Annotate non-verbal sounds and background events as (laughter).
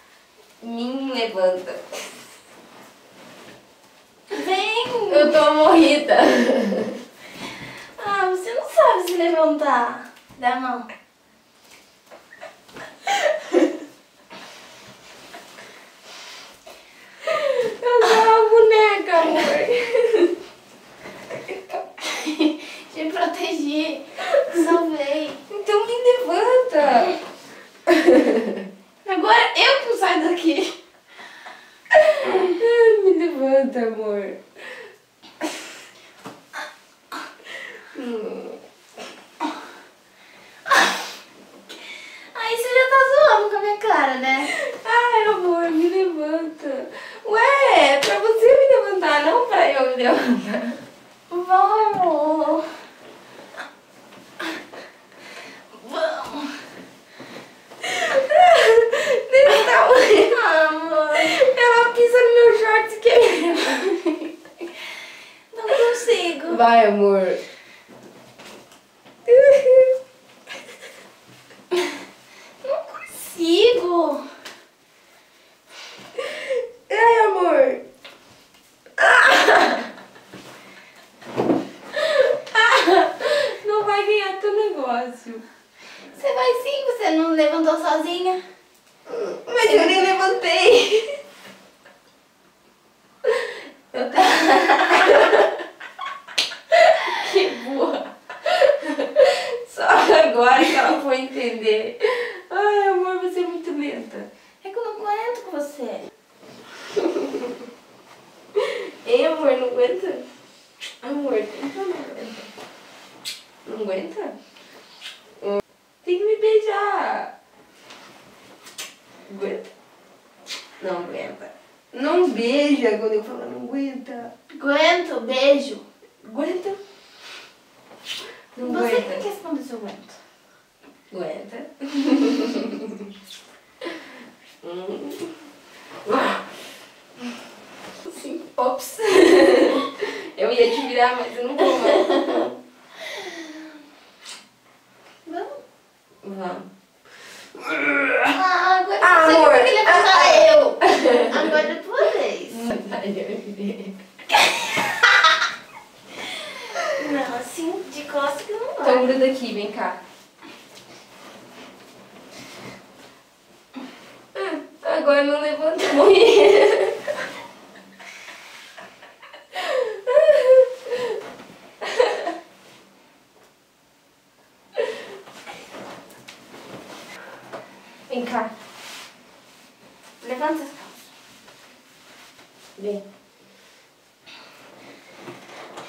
Me levanta. Vem. Eu tô morrida. Ah, você não sabe se levantar. Dá a mão. Eu sou uma boneca, amor. Te Salvei. Então me levanta. (laughs) Agora eu que saio daqui. (laughs) Me levanta, amor. Aí você já tá zoando com a minha cara, né? Ai, amor, me levanta. Ué, pra você me levantar, não pra eu me levantar. Vamos. Vamos. Desse tamanho. Ah, amor. Ela pisa no meu shorts e quebra. Não consigo. Vai, amor. Não consigo. Ai, amor. Ah! Ah! Não vai ganhar teu negócio. Você vai sim, você não levantou sozinha? Mas eu nem levantei. Eu tenho... Que burra. (laughs) Só agora que ela foi entender. Ai, amor, você é muito lenta. É que eu não aguento com você. (laughs) Ei, amor, não aguenta? Amor, tenta não aguenta. Não aguenta? Tem que me beijar. Aguenta? Não aguenta. Não beija quando eu falo não aguenta. Aguento, beijo. Aguenta? Não Você que tem aguenta. que responder se eu aguento. Aguenta. hum. Sim. Ops. Eu ia te virar, mas eu não vou mais. Vamos? Vamos. Ah, agora Ah, você amor. Ah, eu. Agora é a tua vez (laughs) assim de costas que não Então gruda aqui, vem cá. Ah, Agora não levanta morri. Vem cá. Levanta as calças. Vem.